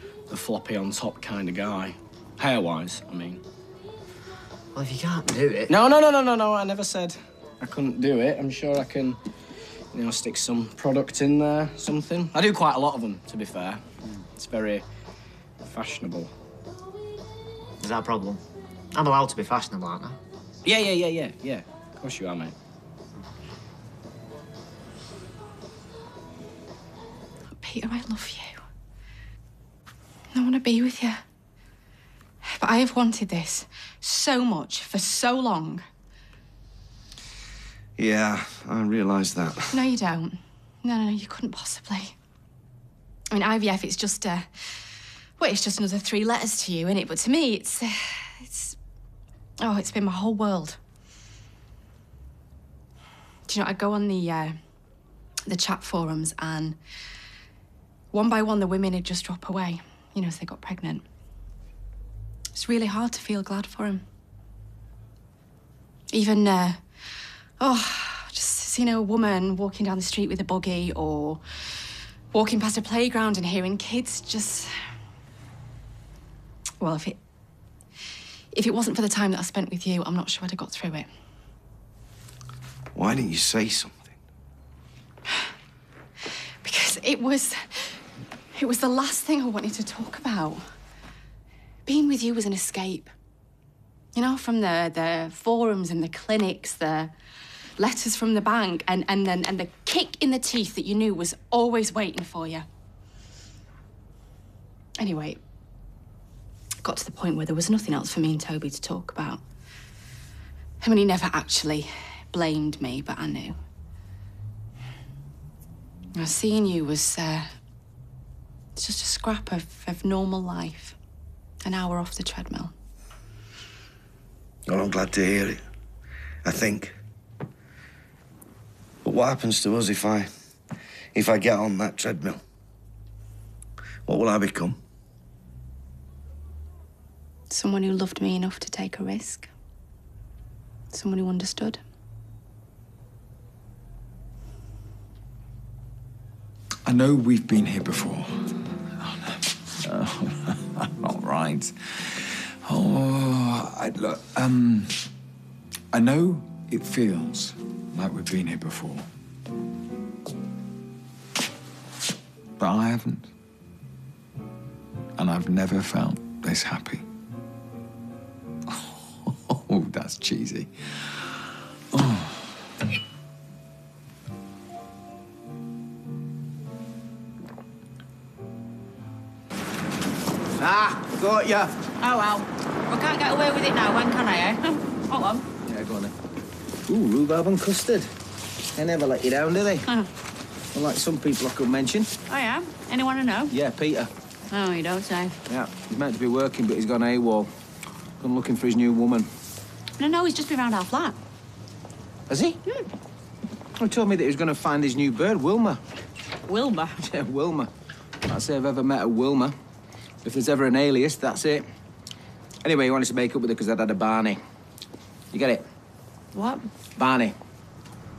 the floppy on top kind of guy. Hair-wise, I mean. Well, if you can't do it... No, no, no, no, no, no. I never said I couldn't do it. I'm sure I can, you know, stick some product in there, something. I do quite a lot of them, to be fair. It's very fashionable. Is that a problem? I'm allowed to be fashionable, aren't I? Yeah, yeah, yeah, yeah, yeah. Of course you are, mate. Peter, I love you. I want to be with you. But I have wanted this so much for so long. Yeah, I realise that. No, you don't. No, no, no, you couldn't possibly. I mean, IVF, it's just a. Well, it's just another three letters to you, innit? But to me, it's. Uh, it's. Oh, it's been my whole world. Do you know, I go on the. Uh, the chat forums and one by one the women would just drop away, you know, as they got pregnant. It's really hard to feel glad for him. Even, uh, oh, just seeing a woman walking down the street with a buggy or walking past a playground and hearing kids just. Well, if it. If it wasn't for the time that I spent with you, I'm not sure I'd have got through it. Why didn't you say something? Because it was. It was the last thing I wanted to talk about. Being with you was an escape. You know, from the, the forums and the clinics, the letters from the bank, and, and then and the kick in the teeth that you knew was always waiting for you. Anyway, got to the point where there was nothing else for me and Toby to talk about. I mean, he never actually blamed me, but I knew. Now, seeing you was uh, it's just a scrap of, of normal life. An hour off the treadmill. Well, I'm glad to hear it. I think. But what happens to us if I... if I get on that treadmill? What will I become? Someone who loved me enough to take a risk. Someone who understood. I know we've been here before. Not right. Oh, I, look, um, I know it feels like we've been here before. But I haven't. And I've never felt this happy. Oh, that's cheesy. Oh. Ah, got ya. Oh, well. I can't get away with it now, when can I, eh? Hold on. Yeah, go on then. Ooh, rhubarb and custard. They never let you down, do they? Unlike some people I could mention. Oh, yeah? Anyone to know? Yeah, Peter. Oh, you don't say. Yeah, he's meant to be working, but he's gone AWOL. Gone looking for his new woman. No, no, he's just been round our flat. Has he? He told me that he was going to find his new bird, Wilma. Wilma? Yeah, Wilma. Can't say I've ever met a Wilma. If there's ever an alias, that's it. Anyway, he wanted to make up with her because I'd had a Barney. You get it? What? Barney.